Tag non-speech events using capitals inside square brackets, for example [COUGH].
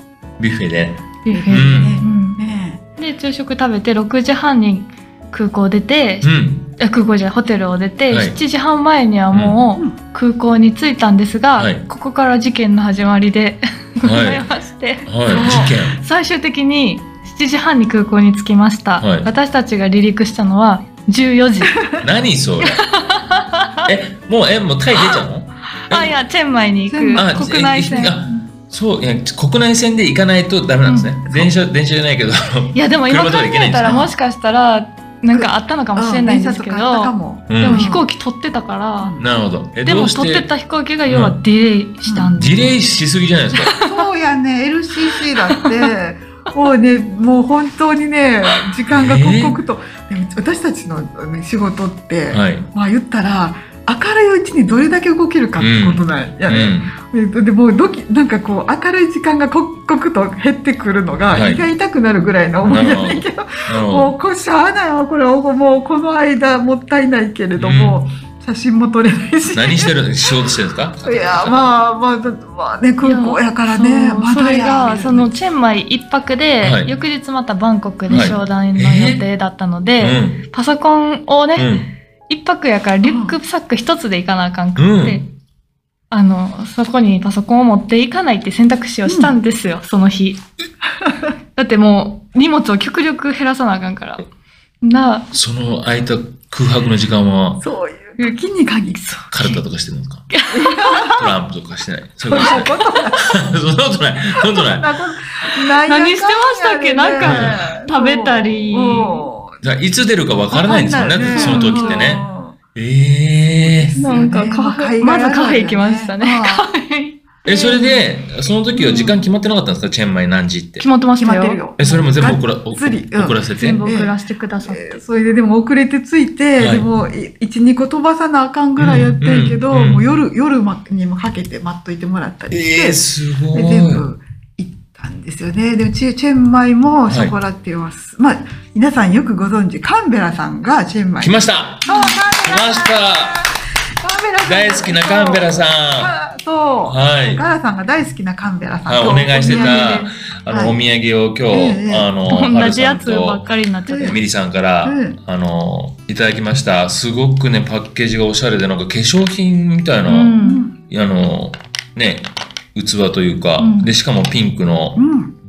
ビュッフェでビュッフェうで、んうんねで朝食食べて6時半に空港出て、うんあ空港じゃないホテルを出て、はい7時半前にはもうんう空港に着いたんですが、はいここから事件の始まりで [LAUGHS] ございまして、はい事件最終的に7時半に空港に着きました、はい私たちが離陸したのは14時 [LAUGHS] 何 [LAUGHS] それえもうえもうタイ出ちゃうのあいやチェンマイに行チェンマあく国内線えあそういや国内線で行かないとダメなんですね、電車電車じゃない [LAUGHS] けどあのいやでも今考車とか行けないえんでたすらかもしかしたらなんかあったのかもしれないんですけど、電車とかあったかもうんでうもん飛行機取ってたから、なるほどえでどもうし取っててた飛行機が要はディレイしたんでディレイしすぎじゃないですかそうやね LCC だって [LAUGHS] もうねもう本当にね時間が刻々と、でも私たちのね仕事って、はい、まあ言ったら明るいうちにどれだけ動けるかってことなんやね、 [LAUGHS] ででもうドキなんかこう明るい時間が刻々と減ってくるのが、はい胃が痛くなるぐらいの思いじゃないけど [LAUGHS] なるほどもうこれしゃあないわこれはもうこの間もったいないけれども、写真も撮れないし何してるんです仕事してるんですかいやまあまあ、まあね空港やからいねやそうまそだれやがそのチェンマイ一泊で、はい翌日またバンコクではい商談の予定だったので、うんパソコンをね、うん一泊やからリュックサック一つで行かなあかんくうって、んあのそこにパソコンを持っていかないって選択肢をしたんですよ、その [LAUGHS] 日だってもう荷物を極力減らさなあかんからなその空いた空白の時間はそういう時に限りそうカルタとかしてるんです [LAUGHS] かトランプとかしてないそういうことしてないそんなことないそんなことないななんやかんやでね何してましたっけなんか食べたりうんだからいつ出るかわからないんですよねわかんその時ってねうんええなんかカフェねまずカフェ行きましたねああえそれでその時は時間決まってなかったんですかチェンマイ何時って決まってまし決たまよってるよ。えそれも全部遅らっつりうん遅らせて全部送らせてくださって、えーそれででも遅れて着いて、はいでも12個飛ばさなあかんぐらいやってんけど、うんうんもう夜夜まにもかけて待っといてもらったりして、えー、すごいで全部行ったんですよね。でチェチェンマイもいショコラティオス、まあ皆さんよくご存知カンベラさんがチェンマイ来ましたそう来ましたカンベラさん大好きなカンベラさあそう、はいガラさんが大好きなカンベラさんはいとお願いしてたお土産でんはあの、いお土産を今日、ええあの同じやつハルばさんっとかりになっちゃって、ミリさんから、うんあのいただきましたすごくねパッケージがおしゃれでなんか化粧品みたいな、ううんんあのね器というか、うんでしかもピンクのうん